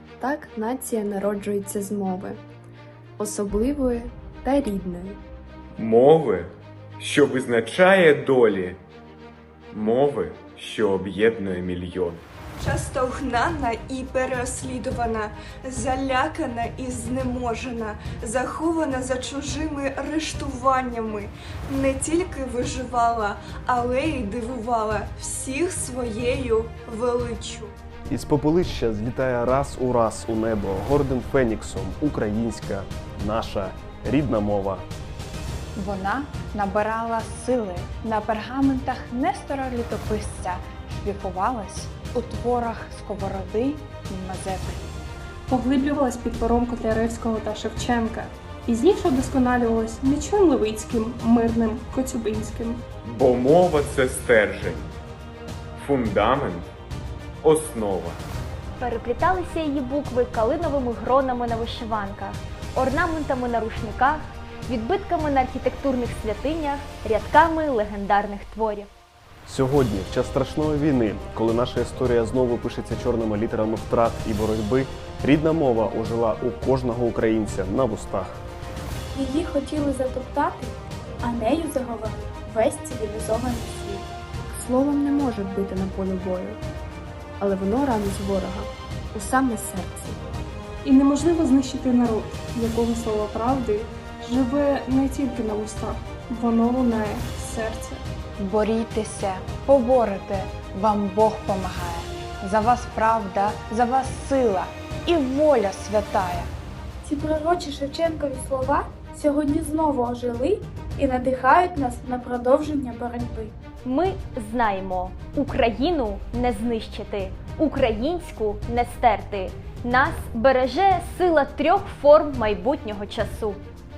так нація народжується з мови, особливої та рідної. Мови, що визначає долі, мови, що об'єднує мільйон. Часто гнана і переслідувана, залякана і знеможена, захована за чужими арештуваннями, не тільки виживала, але й дивувала всіх своєю величчю. Із попелища злітає раз у раз у небо гордим феніксом українська, наша рідна мова. Вона набирала сили на пергаментах Нестора Літописця, шліфувалась у творах Сковороди і Мазепи. поглиблювалась під пером Котляревського та Шевченка. Пізніше вдосконалювалась Нечуєм Левицьким, Мирним, Коцюбинським. Бо мова це стержень, фундамент, основа. Перепліталися її букви калиновими гронами на вишиванках, орнаментами на рушниках, відбитками на архітектурних святинях, рядками легендарних творів. Сьогодні, в час страшної війни, коли наша історія знову пишеться чорними літерами втрат і боротьби, рідна мова ожила у кожного українця на вустах. Її хотіли затоптати, а нею заговорив весь цивілізований світ. Словом не може бити на полі бою, але воно ранить ворога у саме серце. І неможливо знищити народ, якого слово правди живе не тільки на устах, воно лунає з серця. Борітеся, поборете, вам Бог помагає. За вас правда, за вас сила і воля святая. Ці пророчі Шевченкові слова сьогодні знову ожили і надихають нас на продовження боротьби. Ми знаємо, Україну не знищити, українську не стерти. Нас береже сила трьох форм майбутнього часу.